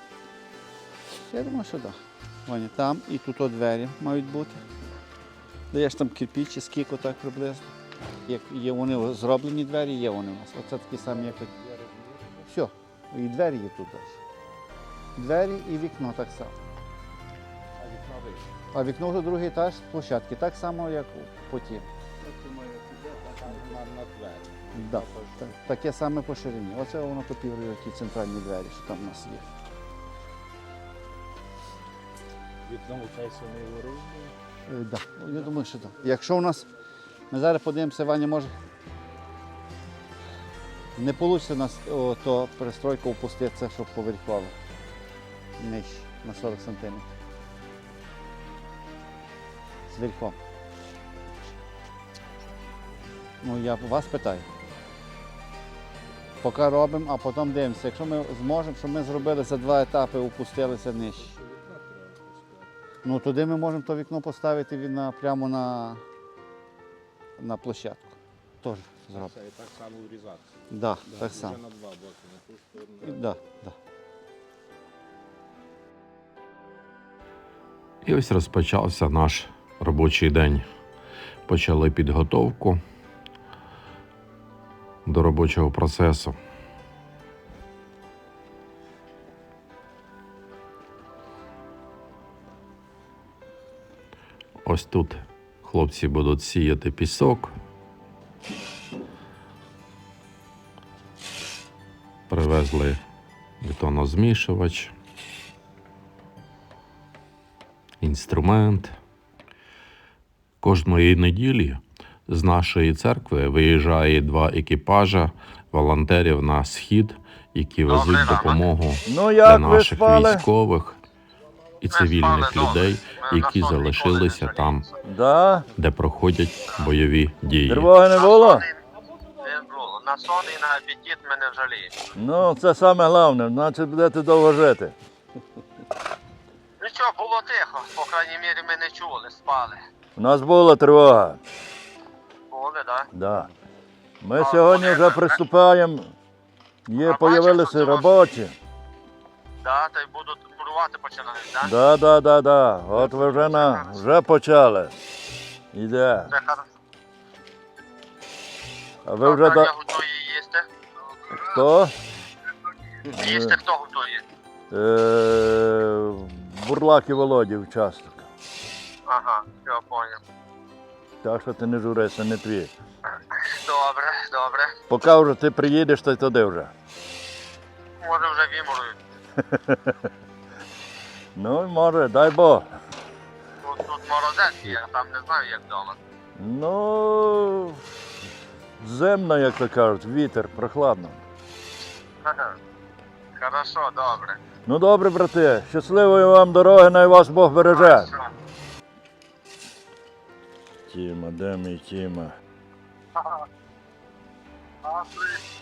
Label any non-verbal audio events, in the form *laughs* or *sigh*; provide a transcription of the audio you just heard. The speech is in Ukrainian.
Я думаю. Ваня, там і тут от двері мають бути. Даєш там кирпичі, скільки так приблизно. Як є вони зроблені двері, є вони у нас. Оце такі самі, як. Все. І двері є тут далі. Двері і вікно так само. А вікно вже другий етаж з площадки, так само, як у поті. Да, так, таке саме по ширині. Оце воно копірує ті центральні двері, що там у нас є. Вікно виходить не. Е, Да, я думаю, що так. Якщо у нас, ми зараз подивимося, Ваня, може. Не вийде у нас то перестройка опуститься, щоб поверхове. Нижче на 40 см. З. Ну, я вас питаю. Поки робимо, а потім дивимося. Якщо ми зможемо, щоб ми зробили за два етапи, опустилися нижче. Ну, туди ми можемо то вікно поставити від- на, прямо на, на площадку. Теж зробимо. І так само врізати. Да, так вже само. на два боки, на ту сторону. Да, да. І ось розпочався наш робочий день. Почали підготовку до робочого процесу. Ось тут хлопці будуть сіяти пісок. Привезли бетонозмішувач. Інструмент. Кожної неділі з нашої церкви виїжджає два екіпажа волонтерів на схід, які везуть допомогу Ну для наших військових і цивільних людей, які залишилися там, де проходять бойові дії. Тривоги не було? На сон і на апетит ми не жаліємо. Ну, це саме головне, значить будете довго жити. Нічого, було тихо, по крайній мірі ми не чули, спали. У нас була тривога. Були, так? Да. Ми сьогодні вже приступаємо. Є, появилися робочі. Да, та й будуть будувати починають, так? Да, да, да, да. От ви вже на вже почали. Іде. Це хорошо. А ви вже Хто да. готує їсти? Хто? Їсти хто готує? Е, Бурлак і Володів учасник. Ага, все, понял. Так що ти не журися, не твій. Добре, добре. Поки вже ти приїдеш, то й туди вже. Може вже виморую. *laughs* Ну, може, дай Бог. Тут, тут морозець, є, я там не знаю, як вдома. Ну, земно, як то кажуть, вітер, прохладно. Ага. Хорошо, добре. Ну добре, брати, щасливої вам дороги, най вас Бог береже. Все. Тіма, де мій Тіма?